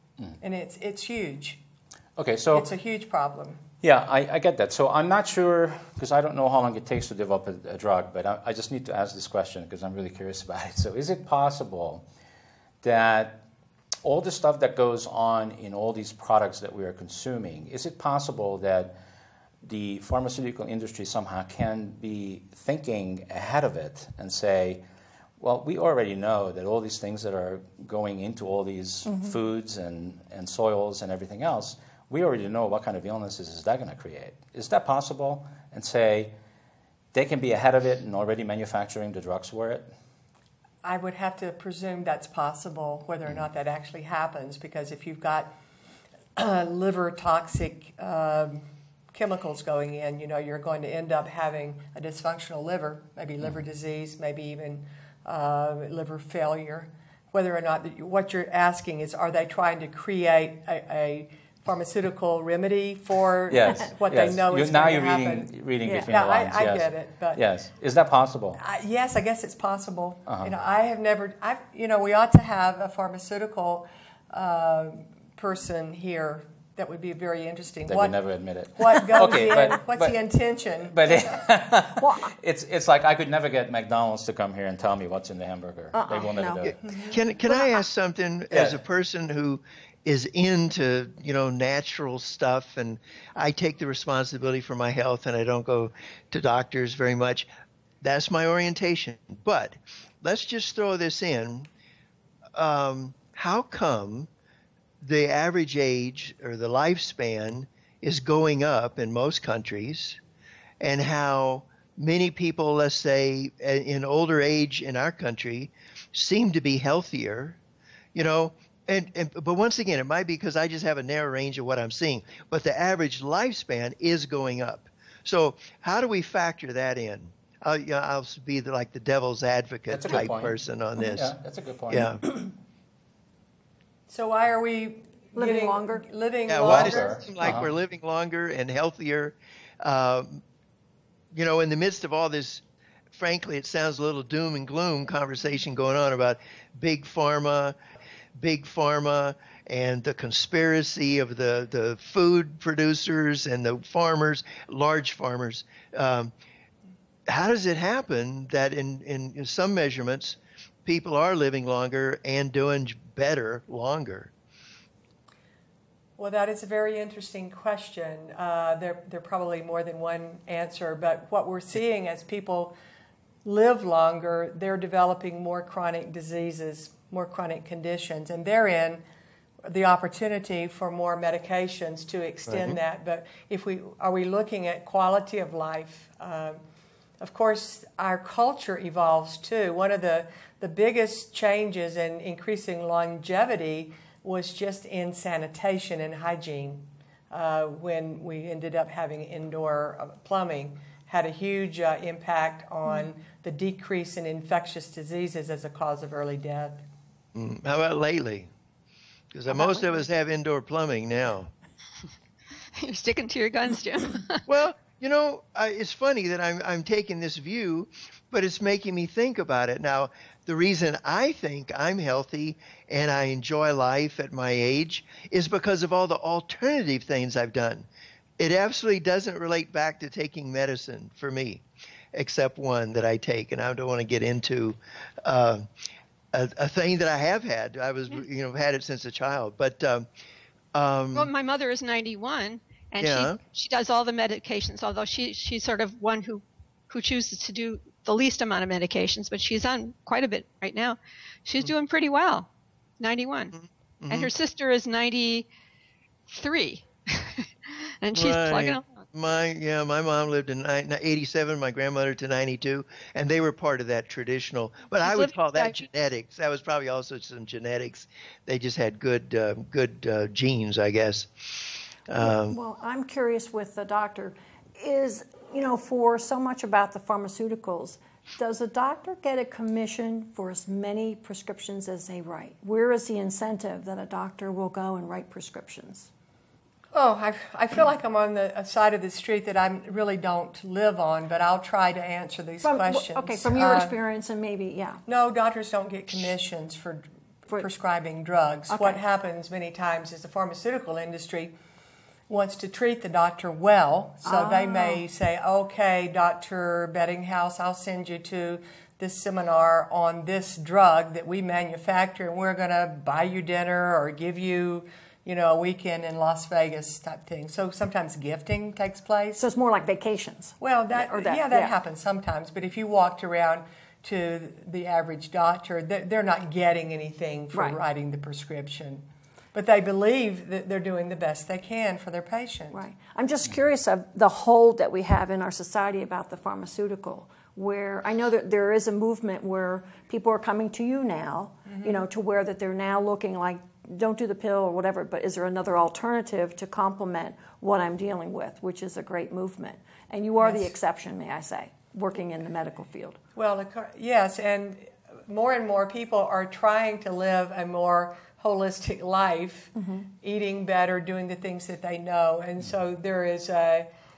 Hmm. And it's, it's huge. Okay, so It's a huge problem. yeah, I, I get that. So I'm not sure because I don't know how long it takes to develop a, a drug, but I, I just need to ask this question because I'm really curious about it. So is it possible that all the stuff that goes on in all these products that we are consuming, is it possible that the pharmaceutical industry somehow can be thinking ahead of it and say, well, we already know that all these things that are going into all these foods and, and soils and everything else, we already know what kind of illnesses is that going to create. Is that possible? And say they can be ahead of it and already manufacturing the drugs for it? I would have to presume that's possible, whether or not that actually happens, because if you've got uh, liver toxic um, chemicals going in, you know, you're going to end up having a dysfunctional liver, maybe liver disease, maybe even uh, liver failure. Whether or not what you're asking is, are they trying to create a, a pharmaceutical remedy for Yes. what yes. they know You- is now going you're to happen? reading, reading Yeah. between Yeah, the lines. I, I yes. get it, but yes. Is that possible? I, yes, I guess it's possible. Uh-huh. You know, I have never. I've you know, we ought to have a pharmaceutical uh, person here. That would be very interesting. They what would never admit it. what goes Okay, in? but- what's but- the intention? But it, it's, it's like I could never get McDonald's to come here and tell me what's in the hamburger. they will never no. do it. Can can I ask something as a person who is into you know natural stuff and I take the responsibility for my health and I don't go to doctors very much. That's my orientation. But let's just throw this in. Um, how come the average age or the lifespan is going up in most countries, and how many people, let's say, in older age in our country, seem to be healthier, you know. And, and but once again, it might be because I just have a narrow range of what I'm seeing, but the average lifespan is going up. So how do we factor that in? I'll, you know, I'll be the, like the devil's advocate That's a good type point. person on mm-hmm. this. Yeah, that's a good point. Yeah. so why are we Living getting- longer? Living Yeah, why longer. does it seem like Uh-huh. we're living longer and healthier? Um, you know, in the midst of all this, frankly, it sounds a little doom and gloom conversation going on about big pharma, big pharma, and the conspiracy of the, the food producers and the farmers, large farmers. Um, how does it happen that in, in, in some measurements, people are living longer and doing better longer? Well, that is a very interesting question. Uh, there, there are probably more than one answer, but what we're seeing as people live longer, they're developing more chronic diseases, more chronic conditions, and therein the opportunity for more medications to extend that. But if we are we looking at quality of life, um, of course, our culture evolves too. One of the, the biggest changes in increasing longevity was just in sanitation and hygiene uh, when we ended up having indoor uh, plumbing. had a huge uh, impact on the decrease in infectious diseases as a cause of early death. Mm, How about lately? Because most of us have indoor plumbing now. You're sticking to your guns, Jim. Well, you know, I, it's funny that I'm I'm taking this view, but it's making me think about it now. The reason I think I'm healthy and I enjoy life at my age is because of all the alternative things I've done. It absolutely doesn't relate back to taking medicine for me, except one that I take, and I don't want to get into. Uh, a, a thing that I have had. I was, you know, had it since a child. But um, um, well, my mother is 91, and Yeah. she she does all the medications. Although she she's sort of one who who chooses to do the least amount of medications, but she's on quite a bit right now. She's doing pretty well. 91, and her sister is 93, and she's plugging Right. along. My yeah, my mom lived in ni- ni- 87, my grandmother to 92, and they were part of that traditional. But I would call that genetics. That was probably also some genetics. They just had good uh, good uh, genes, I guess. Um, Well, I'm curious with the doctor, is, you know, for so much about the pharmaceuticals, does a doctor get a commission for as many prescriptions as they write? Where is the incentive that a doctor will go and write prescriptions? Oh, I, I feel like I'm on the side of the street that I really don't live on, but I'll try to answer these From, questions. okay, from your Uh, experience and maybe, yeah. No, doctors don't get commissions for, For- prescribing drugs. What happens many times is the pharmaceutical industry wants to treat the doctor well, so they Ah. may say, "Okay, Doctor Bedinghaus, I'll send you to this seminar on this drug that we manufacture, and we're going to buy you dinner or give you." You know, a weekend in Las Vegas type thing. So sometimes gifting takes place. So it's more like vacations. Well, that, Or that, yeah, that yeah. happens sometimes. But if you walked around to the average doctor, they're, they're not getting anything for Right. writing the prescription. But they believe that they're doing the best they can for their patient. Right. I'm just curious of the hold that we have in our society about the pharmaceutical. Where I know that there is a movement where people are coming to you now, you mm-hmm. know, to where that they're now looking like, don't do the pill or whatever, but is there another alternative to complement what I'm dealing with, which is a great movement. And you are the exception, may I say, working in the medical field. Well, yes, and more and more people are trying to live a more holistic life, eating better, doing the things that they know. And so there is a,